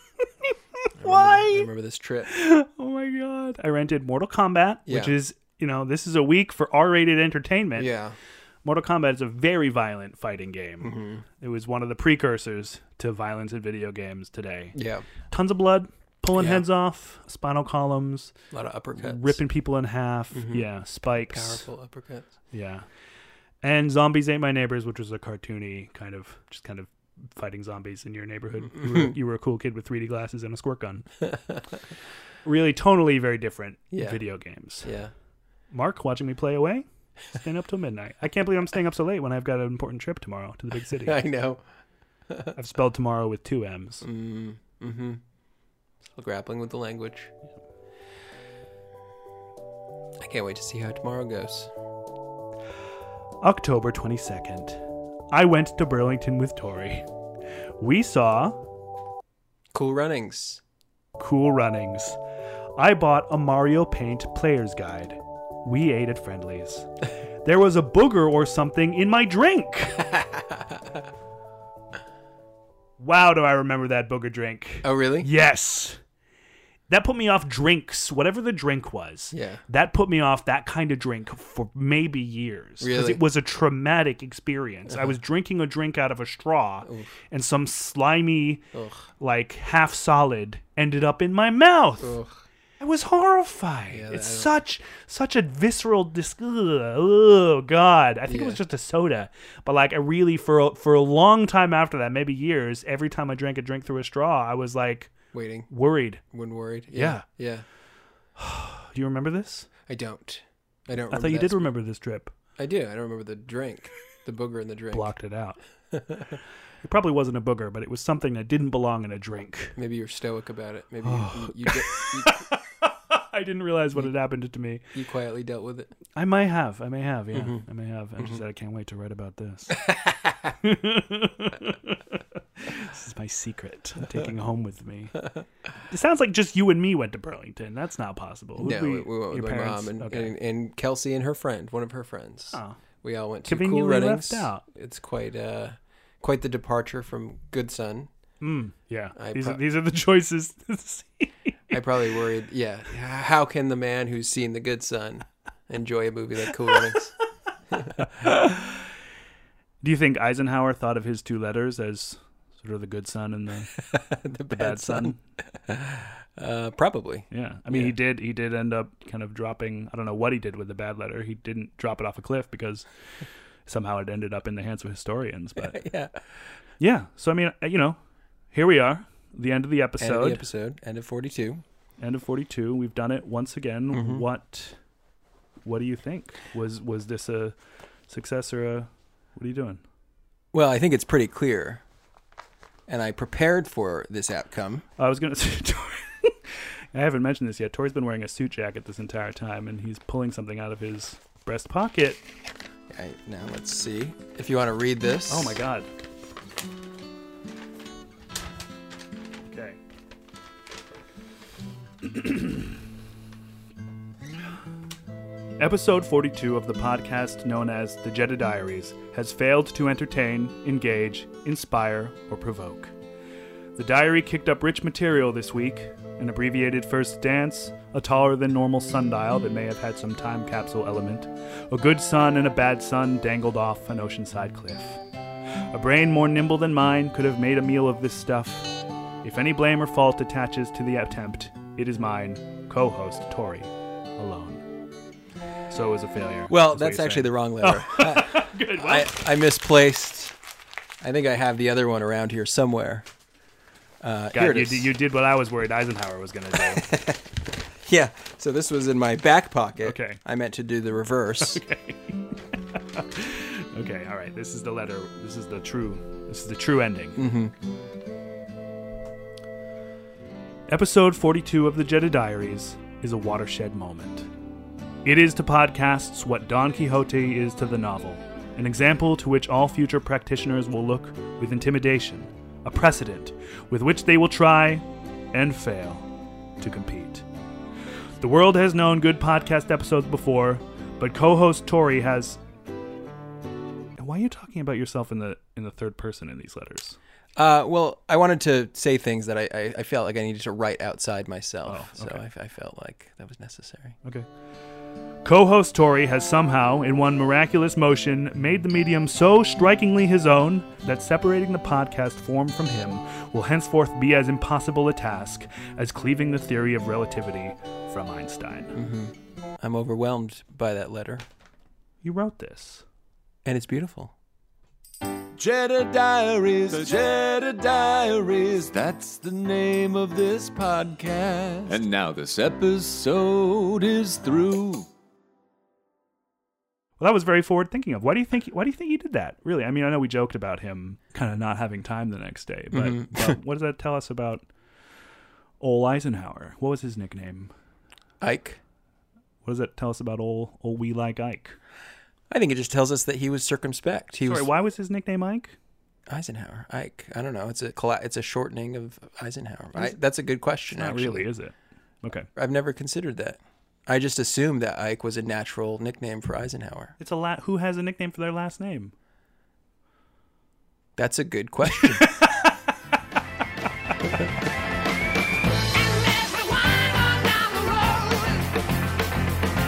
Why? Mm-hmm. remember this trip. Oh my god. I rented Mortal Kombat, which Yeah. is, you know, this is a week for R rated entertainment. Yeah, Mortal Kombat is a very violent fighting game. Mm-hmm. It was one of the precursors to violence in video games today. yeah. Tons of blood, pulling Yeah. heads off, spinal columns, A lot of uppercuts. ripping people in half. Mm-hmm. Yeah, spikes. Powerful uppercuts. Yeah. And Zombies Ate My Neighbors, which was a cartoony kind of just kind of fighting zombies in your neighborhood. You were, you were a cool kid with 3D glasses and a squirt gun. really tonally very different Yeah. video games. Yeah. Mark watching me play away. Staying up till midnight. I can't believe I'm staying up so late when I've got an important trip tomorrow to the big city. I know. I've spelled tomorrow with two M's. Still grappling with the language. I can't wait to see how tomorrow goes. October 22nd. I went to Burlington with Tori. We saw Cool runnings. Cool Runnings. I bought a Mario Paint player's guide. We ate at Friendly's. There was a booger or something in my drink. wow, do I remember that booger drink? Oh, really? Yes. That put me off drinks, whatever the drink was. Yeah. That put me off that kind of drink for maybe years. Really? Uh-huh. it was a traumatic experience. I was drinking a drink out of a straw, and some slimy, like half solid, ended up in my mouth. I was horrified. it's such such a visceral dis. Ugh, oh God! I think it was just a soda, but like I really for a, for a long time after that, maybe years, every time I drank a drink through a straw, I was like Waiting. worried. When worried. Yeah. Do you remember this? I don't. I don't. Remember I thought you that. did remember this trip. I do. I don't remember the drink, the booger in the drink. Blocked it out. it probably wasn't a booger, but it was something that didn't belong in a drink. Maybe you're stoic about it. Maybe you, Oh. you, you, de- you, I didn't realize what had happened to me. you quietly dealt with it. I may have. I may have. Yeah, Mm-hmm. I may have. I just said I can't wait to write about this. this is my secret. I'm taking home with me. It sounds like just you and me went to Burlington. That's not possible. Who'd No, we, we went with your my parents? mom and, Okay. and, and Kelsey and her friend, one of her friends. Oh. We all went to Cool Conveniently Runnings. left out. It's quite uh, quite the departure from Good Son. Mm, yeah. I these, pro- are, these are the choices. I probably worried. Yeah, how can the man who's seen the Good Son enjoy a movie like Cool Runnings? Do you think Eisenhower thought of his two letters as sort of the good son and the the bad, bad son? Uh, probably. Yeah, I mean, he did. He did end up kind of dropping. I don't know what he did with the bad letter. He didn't drop it off a cliff because somehow it ended up in the hands of historians. But Yeah. yeah, so I mean, you know, here we are, the end of the End episode, of the episode. End of forty-two. end of forty-two. We've done it once again. What, what do you think? Was was this a success or a? What are you doing? Well, I think it's pretty clear, and I prepared for this outcome. I was gonna. Tori- I haven't mentioned this yet. Tori's been wearing a suit jacket this entire time, and he's pulling something out of his breast pocket. I, now let's see if you want to read this. Oh my god. Okay. Episode 42 of the podcast known as The Jedi Diaries has failed to entertain, engage, inspire, or provoke. The diary kicked up rich material this week an abbreviated first dance, a taller than normal sundial that may have had some time capsule element, a good sun and a bad sun dangled off an oceanside cliff. A brain more nimble than mine could have made a meal of this stuff. If any blame or fault attaches to the attempt, it is mine, co host Tori, alone. So it was a failure. Well, that's actually the wrong letter. the. Oh. Good. Well, I, I misplaced. I think I have the other one around here somewhere. Uh, God, here it you, is. d- you did what I was worried Eisenhower was going to do. Yeah. So this was in my back pocket. Okay. I meant to do the reverse. Okay, all right. This is the letter. This is the true. This is the true ending. Mm-hmm. Episode 42 of the Jedi Diaries is a watershed moment. It is to podcasts what Don Quixote is to the novel, an example to which all future practitioners will look with intimidation, a precedent with which they will try and fail to compete. The world has known good podcast episodes before, but co-host Tori has why are you talking about yourself in the in the third person in these letters? Uh, well, I wanted to say things that I, I, I felt like I needed to write outside myself. Oh, okay. So I, I felt like that was necessary. Okay. Co-host Tori has somehow, in one miraculous motion, made the medium so strikingly his own that separating the podcast form from him will henceforth be as impossible a task as cleaving the theory of relativity from Einstein. I'm overwhelmed by that letter, You wrote this. and it's beautiful. Jedi Diaries, the Jedi Diaries, that's the name of this podcast. And now this episode is through. Well, that was very forward thinking of. Why do you think? Why do you think he did that? Really? I mean, I know we joked about him kind of not having time the next day, but well, what does that tell us about Ole Eisenhower? What was his nickname? Ike. What does that tell us about old old we like Ike? I think it just tells us that he was circumspect. He Sorry, was why was his nickname Ike? Eisenhower. Ike. I don't know. It's a colla- it's a shortening of Eisenhower. I, that's a good question. Not actually, really, is it? Okay, I've never considered that. I just assumed that Ike was a natural nickname for Eisenhower. it's a la- who has a nickname for their last name? That's a good question.